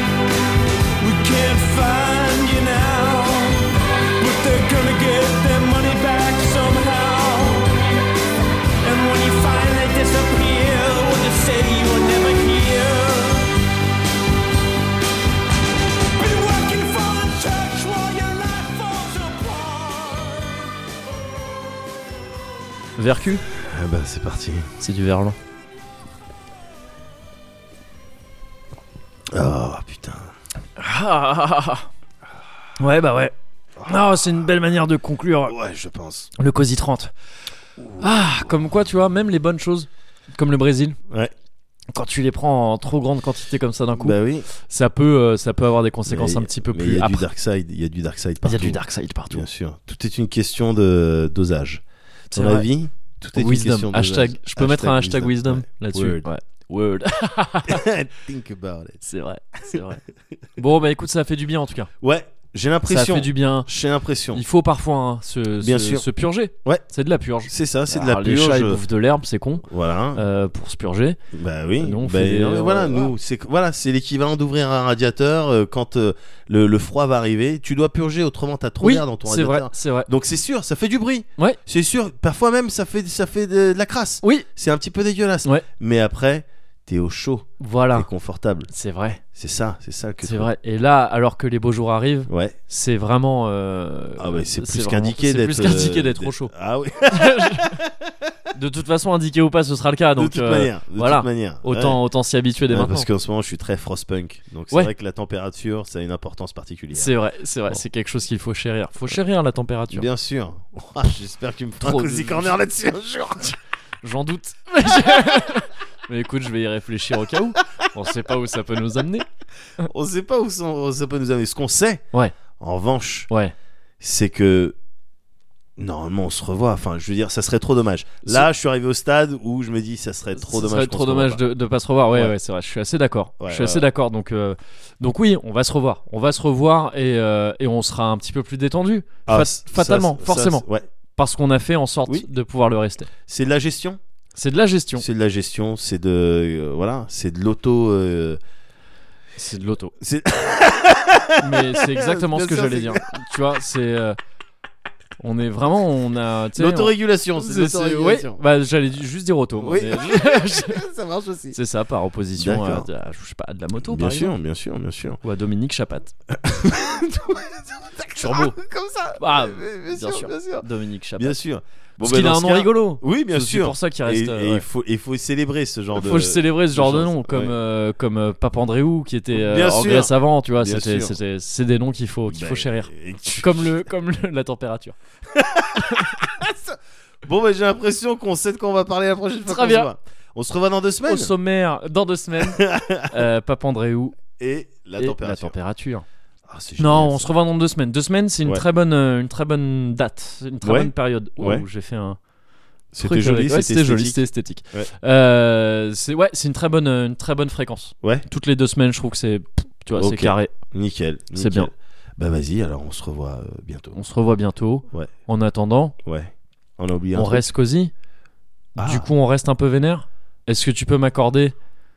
We can't find you now, but they're gonna get their money back somehow. And when you finally disappear, will you say you were never here? Been working for the church while your life falls apart. Vercu Ah bah c'est parti. C'est du verlan. Oh putain. Ouais, bah ouais. Non, c'est une belle manière de conclure Ouais, je pense. le COSI 30. Ah, comme quoi, tu vois, même les bonnes choses, comme le Brésil. Ouais. Quand tu les prends en trop grande quantité comme ça d'un coup, Bah oui. ça peut, euh, ça peut avoir des conséquences Mais- un petit peu mais plus Il y a du âpres. dark side. Il y a du dark side Il y partout. a du dark side partout. Bien sûr. Tout est une question de dosage. C'est Dans la vrai. vie, tout est une question Wisdom. de Hashtag. dosage. Je peux mettre un hashtag wisdom ouais. là-dessus. Word. Ouais. Word. Think about it. c'est vrai. C'est vrai. bon, bah écoute, ça fait du bien en tout cas. Ouais, j'ai Ça l'impression. fait du bien. J'ai l'impression. Il faut parfois hein, se, Bien se- sûr. se purger. Ouais. C'est de la purge. C'est ça, c'est de la Alors, Ah, Les chats, ils purge. bouffent de l'herbe, c'est con. Voilà. euh, pour se purger. Bah oui. Nous, on Bah, fait des- non, mais voilà, euh, nous, c'est voilà, c'est l'équivalent d'ouvrir un radiateur euh, quand euh, le, le froid va arriver. Tu dois purger, autrement t'as trop oui, d'air dans ton c'est radiateur. vrai, c'est vrai. Donc c'est sûr, ça fait du bruit. Ouais. C'est sûr. Parfois même, ça fait ça fait de, de la crasse. Oui, C'est un petit peu dégueulasse. Ouais. Mais après, t'es au chaud, t'es voilà. confortable. C'est vrai, C'est ça, c'est ça que. c'est tu- vrai. Et là, alors que les beaux jours arrivent, Ouais. c'est vraiment. euh, Ah ouais, c'est plus vraiment- qu'indiqué c'est d'être. plus qu'indiqué euh, d'être au chaud. Ah oui. De toute façon, indiqué ou pas, ce sera le cas. De Donc, toute euh, manière. De voilà. toute manière. Ouais. autant, autant s'y habituer dès Ouais, maintenant. parce qu'en ce moment, je suis très frostpunk. Donc c'est Ouais. vrai que la température, ça a une importance particulière. C'est vrai, c'est vrai. Bon. C'est quelque chose qu'il faut chérir. Faut chérir la température. Bien sûr. Ouah, J'espère que tu me feras Trop un de- cozy corner là-dessus un jour. J'en doute. Mais écoute, je vais y réfléchir au cas où. On sait pas où ça peut nous amener. on sait pas où sont- ça peut nous amener. Ce qu'on sait, Ouais. en revanche, Ouais. c'est que normalement on se revoit. Enfin, je veux dire, ça serait trop dommage. Là, je suis arrivé au stade où je me dis, ça serait trop Ce dommage. serait qu'on trop se revoie dommage pas. de, de pas se revoir. Ouais, Ouais. ouais, c'est vrai. Je suis assez d'accord. Ouais, je suis ouais, assez ouais. d'accord. Donc, euh, donc oui, on va se revoir. On va se revoir et, euh, et on sera un petit peu plus détendu Ah, Fat- ça, fatalement, ça, forcément. c'est- ouais. parce qu'on a fait en sorte Oui. de pouvoir le rester. C'est de la gestion. C'est de la gestion. C'est de la gestion. C'est de euh, voilà. C'est de l'auto. euh, C'est de l'auto. c'est- Mais c'est exactement Bien ce que sûr, j'allais c'est dire. Tu vois, c'est. euh, on est vraiment. On a. tu sais, on- l'autorégulation. C'est c'est- de c'est- ouais, l'autorégulation. bah, j'allais di- juste dire auto. moi, Oui. mais- ça marche aussi. c'est ça, par opposition à, D'accord. à- je sais pas, à de la moto, Bien par exemple, sûr, bien sûr, bien sûr. ou à Dominique Chapat. Turbo. Comme ça. Ah, bien, bien sûr. bien sûr. Dominique Chapat. Bien sûr. Bon, Parce bah, qu'il dans a un ce nom cas- rigolo. Oui, bien C'est- sûr. C'est pour ça qu'il Et, reste. et euh, ouais. il faut, il faut célébrer ce genre de. faut célébrer ce genre de chose, nom, comme, ouais. euh, comme euh, Papandréou qui était euh, Bien en sûr. Grèce avant, tu vois. Bien c'était- sûr. c'était- C'est des noms qu'il faut, qu'il faut Ben, chérir. et tu- Comme, le, comme le- la température. Bon, bah, j'ai l'impression qu'on sait de quoi on va parler la prochaine fois. Très qu'on bien. se voit. On se revoit dans deux semaines. Au sommaire, dans deux semaines, euh, Papandréou Et la et la température. température. Ah, c'est génial, Non, on ça. se revoit dans deux semaines. Deux semaines, c'est une, Ouais. très bonne, euh, une très bonne date, une très Ouais. bonne période. Wow, Ouais. J'ai fait un. C'était truc joli, avec- ouais, c'était joli, esthétique. c'était esthétique. Ouais. Euh, c'est ouais, c'est une très bonne, euh, une très bonne fréquence. Ouais. Toutes les deux semaines, je trouve que c'est, tu vois, Ok. c'est carré. Nickel. C'est nickel. bien. Bah, vas-y, alors on se revoit euh, bientôt. On se revoit bientôt. Ouais. En attendant, Ouais. On a oublié un on truc. reste cosy. Ah. Du coup, on reste un peu vénère. Est-ce que tu peux m'accorder